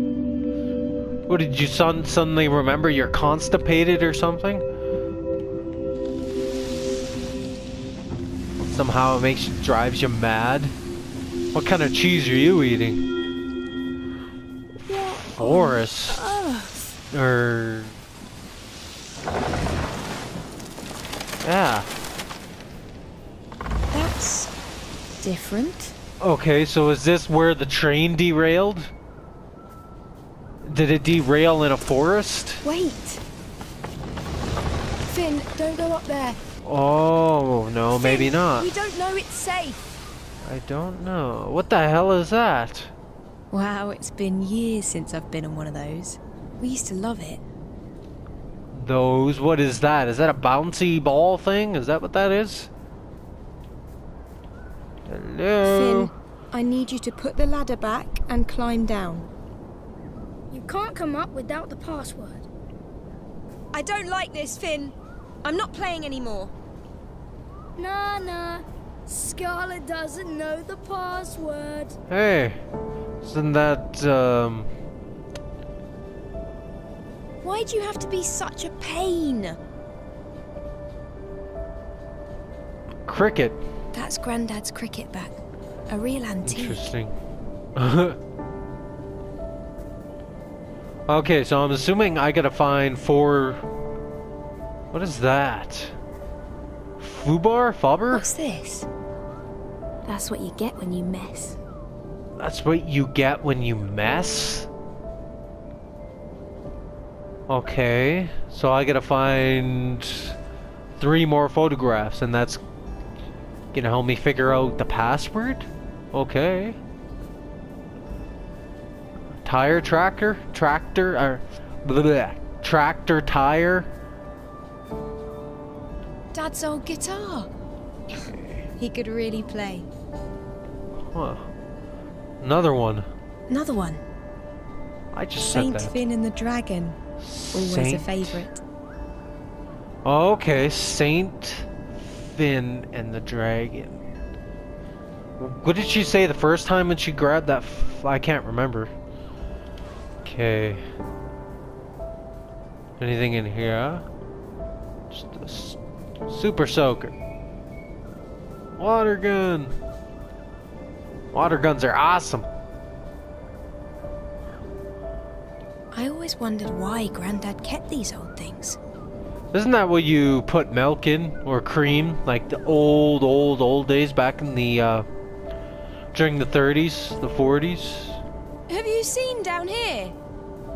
What did you son suddenly remember you're constipated or something? Somehow it makes you, drives you mad. What kind of cheese are you eating? Boris. Or yeah. That's different. Okay, so is this where the train derailed? Did it derail in a forest? Wait! Finn, don't go up there. Oh, no, maybe not. We don't know it's safe. I don't know. What the hell is that? Wow, it's been years since I've been on one of those. We used to love it. Those, what is that? Is that a bouncy ball thing? Is that what that is? Hello? Finn, I need you to put the ladder back and climb down. You can't come up without the password. I don't like this, Finn. I'm not playing anymore. Nah, nah. Scarlet doesn't know the password. Hey, isn't that, um... Why do you have to be such a pain? Cricket. That's Grandad's cricket bat. A real antique. Interesting. okay, so I'm assuming I gotta find four... What is that? Fubar? Fubber? What's this? That's what you get when you mess. That's what you get when you mess? Okay, so I gotta find three more photographs, and that's gonna help me figure out the password? Okay. Tire tractor? Tractor? Or, blah, blah, blah. Tractor tire? Dad's old guitar. he could really play. Huh. Another one. Another one. I just Saint said that. Finn and the Dragon. Always a favourite. Okay, Saint Finn and the Dragon. What did she say the first time when she grabbed that? F I can't remember. Okay. Anything in here? Just a s- super soaker. Water gun. Water guns are awesome. I always wondered why Granddad kept these old things. Isn't that what you put milk in or cream like the old, old, old days back in the uh, during the 30s, the 40s? Have you seen down here?